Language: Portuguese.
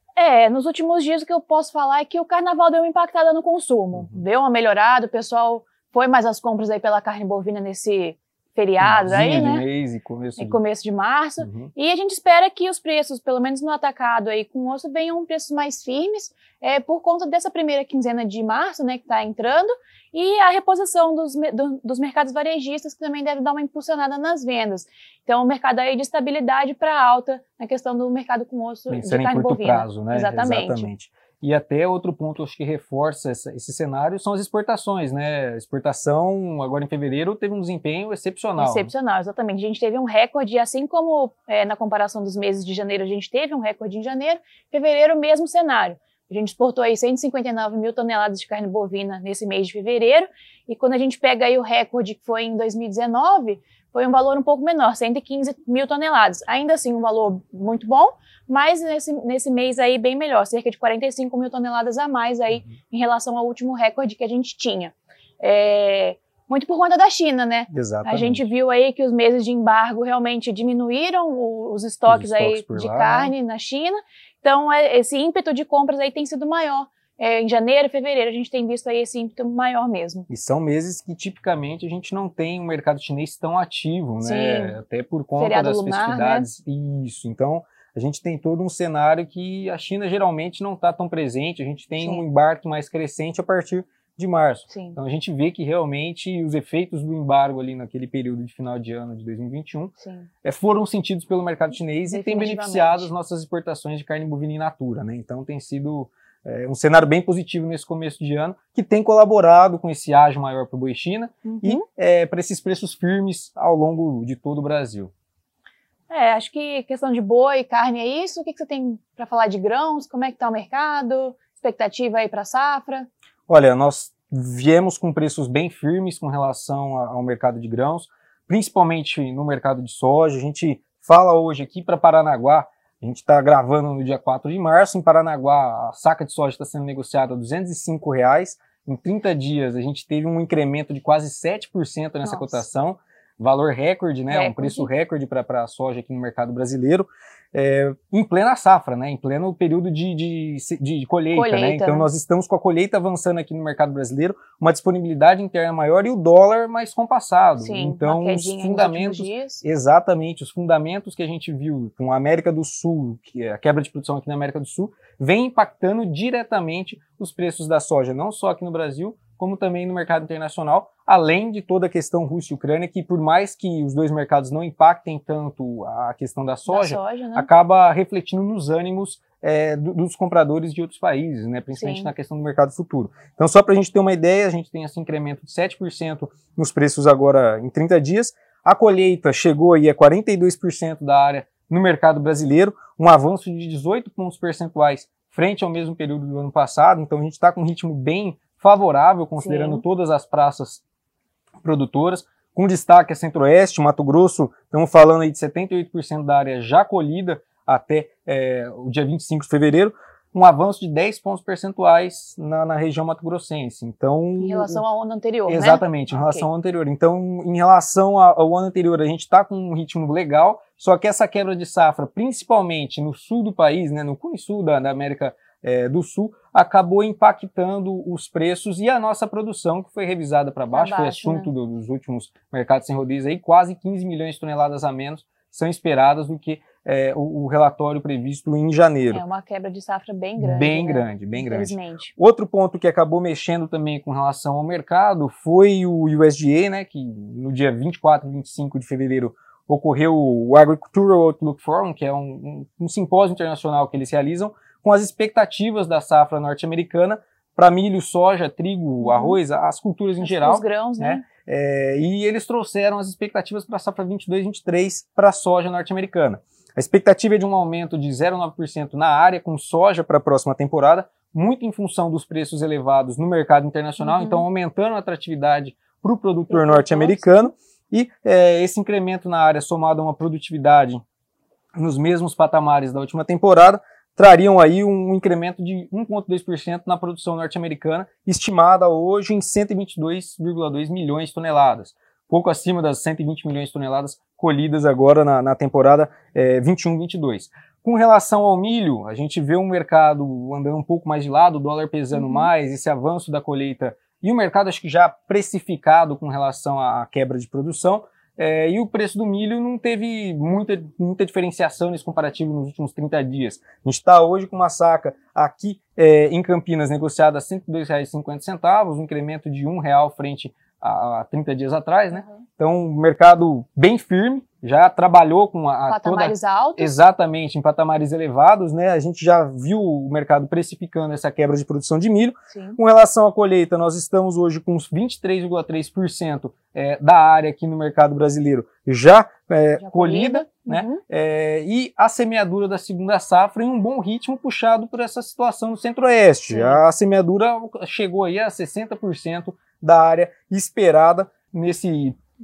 É, nos últimos dias o que eu posso falar é que o carnaval deu uma impactada no consumo. Uhum. Deu uma melhorada, o pessoal foi mais às compras aí pela carne bovina nesse feriado aí, né? mês e começo, de... começo de março. Uhum. E a gente espera que os preços, pelo menos no atacado aí com osso, venham preços mais firmes, é, por conta dessa primeira quinzena de março, né, que está entrando, e a reposição dos, do, dos mercados varejistas, que também deve dar uma impulsionada nas vendas. Então, o mercado aí de estabilidade para alta na questão do mercado com osso Pensando de carne em curto bovina. prazo, né? Exatamente. Exatamente. E até outro ponto acho que reforça essa, esse cenário são as exportações, né? Exportação agora em fevereiro teve um desempenho excepcional. Excepcional, exatamente. A gente teve um recorde, assim como é, na comparação dos meses de janeiro a gente teve um recorde em janeiro, fevereiro mesmo cenário. A gente exportou aí 159 mil toneladas de carne bovina nesse mês de fevereiro, e quando a gente pega aí o recorde que foi em 2019, foi um valor um pouco menor, 115 mil toneladas. Ainda assim, um valor muito bom, mas nesse, nesse mês aí bem melhor, cerca de 45 mil toneladas a mais aí uhum. em relação ao último recorde que a gente tinha. É, muito por conta da China, né? Exatamente. A gente viu aí que os meses de embargo realmente diminuíram os estoques, os estoques aí de lá. Carne na China. Então, é, esse ímpeto de compras aí tem sido maior. É, em janeiro, fevereiro, a gente tem visto aí esse ímpeto maior mesmo. E são meses que tipicamente a gente não tem um mercado chinês tão ativo, Sim. né? Até por conta Feriado das lunar, festividades. Né? Isso. Então, a gente tem todo um cenário que a China geralmente não está tão presente, a gente tem Sim. um embarque mais crescente a partir de março. Sim. Então a gente vê que realmente os efeitos do embargo ali naquele período de final de ano de 2021 é, foram sentidos pelo mercado chinês e tem beneficiado as nossas exportações de carne bovina in natura. Né? Então tem sido é, um cenário bem positivo nesse começo de ano, que tem colaborado com esse ágio maior para o boi China uhum. e é, para esses preços firmes ao longo de todo o Brasil. É, acho que questão de boi, carne é isso. O que, que você tem para falar de grãos? Como é que está o mercado? Expectativa aí para a safra? Olha, nós viemos com preços bem firmes com relação ao mercado de grãos, principalmente no mercado de soja. A gente fala hoje aqui para Paranaguá, a gente está gravando no dia 4 de março. Em Paranaguá, a saca de soja está sendo negociada a 205 reais. Em 30 dias, a gente teve um incremento de quase 7% nessa Nossa. cotação. Valor recorde, né? Recorde. Um preço recorde para a soja aqui no mercado brasileiro é, em plena safra, né, em pleno período de, de, de colheita, né? colheita, né? Então nós estamos com a colheita avançando aqui no mercado brasileiro, uma disponibilidade interna maior e o dólar mais compassado. Sim, então os fundamentos, exatamente, os fundamentos que a gente viu com a América do Sul, que é a quebra de produção aqui na América do Sul, vem impactando diretamente os preços da soja, não só aqui no Brasil, como também no mercado internacional, além de toda a questão Rússia e Ucrânia, que por mais que os dois mercados não impactem tanto a questão da soja, da soja né? acaba refletindo nos ânimos é, dos compradores de outros países, né, principalmente Sim. na questão do mercado futuro. Então, só para a gente ter uma ideia, a gente tem esse incremento de 7% nos preços agora em 30 dias. A colheita chegou aí a 42% da área no mercado brasileiro, um avanço de 18 pontos percentuais frente ao mesmo período do ano passado. Então, a gente está com um ritmo bem favorável, considerando Sim. todas as praças produtoras, com destaque a Centro-Oeste, Mato Grosso, estamos falando aí de 78% da área já colhida até é, o dia 25 de fevereiro, um avanço de 10 pontos percentuais na, na região mato-grossense. Então, em relação ao ano anterior, né? Exatamente, né? em relação okay. ao anterior. Então, em relação ao ano anterior, a gente está com um ritmo legal, só que essa quebra de safra, principalmente no sul do país, né, no cune sul da, da América é, do Sul, acabou impactando os preços e a nossa produção, que foi revisada para baixo, baixo, foi assunto né? dos últimos mercados sem rodízio aí, quase 15 milhões de toneladas a menos são esperadas do que é, o, o, relatório previsto em janeiro. É uma quebra de safra bem grande. Bem né? grande, bem grande. Outro ponto que acabou mexendo também com relação ao mercado foi o USDA, né, que no dia 24 e 25 de fevereiro ocorreu o Agricultural Outlook Forum, que é um, um, um simpósio internacional que eles realizam, com as expectativas da safra norte-americana para milho, soja, trigo, uhum. arroz, as culturas em as geral. Os grãos, né? né? É, e eles trouxeram as expectativas para a safra 22-23 para a soja norte-americana. A expectativa é de um aumento de 0,9% na área com soja para a próxima temporada, muito em função dos preços elevados no mercado internacional, uhum. então aumentando a atratividade para o produtor norte-americano. E é, esse incremento na área somado a uma produtividade nos mesmos patamares da última temporada trariam aí um incremento de 1,2% na produção norte-americana, estimada hoje em 122,2 milhões de toneladas, pouco acima das 120 milhões de toneladas colhidas agora na, na temporada é, 21-22. Com relação ao milho, a gente vê um mercado andando um pouco mais de lado, o dólar pesando uhum. mais, esse avanço da colheita e o mercado acho que já precificado com relação à quebra de produção, é, e o preço do milho não teve muita, muita diferenciação nesse comparativo nos últimos 30 dias. A gente está hoje com uma saca aqui é, em Campinas negociada a R$ 102,50, um incremento de R$ real frente a, a 30 dias atrás, né? Uhum. Então, mercado bem firme, já trabalhou com a, patamares toda, altos. Exatamente, em patamares elevados, né? A gente já viu o mercado precificando essa quebra de produção de milho. Sim. Com relação à colheita, nós estamos hoje com uns 23,3% é, da área aqui no mercado brasileiro já, é, já colhida, né? Uhum. É, e a semeadura da segunda safra em um bom ritmo puxado por essa situação no centro-oeste. A semeadura chegou aí a 60% da área esperada nesse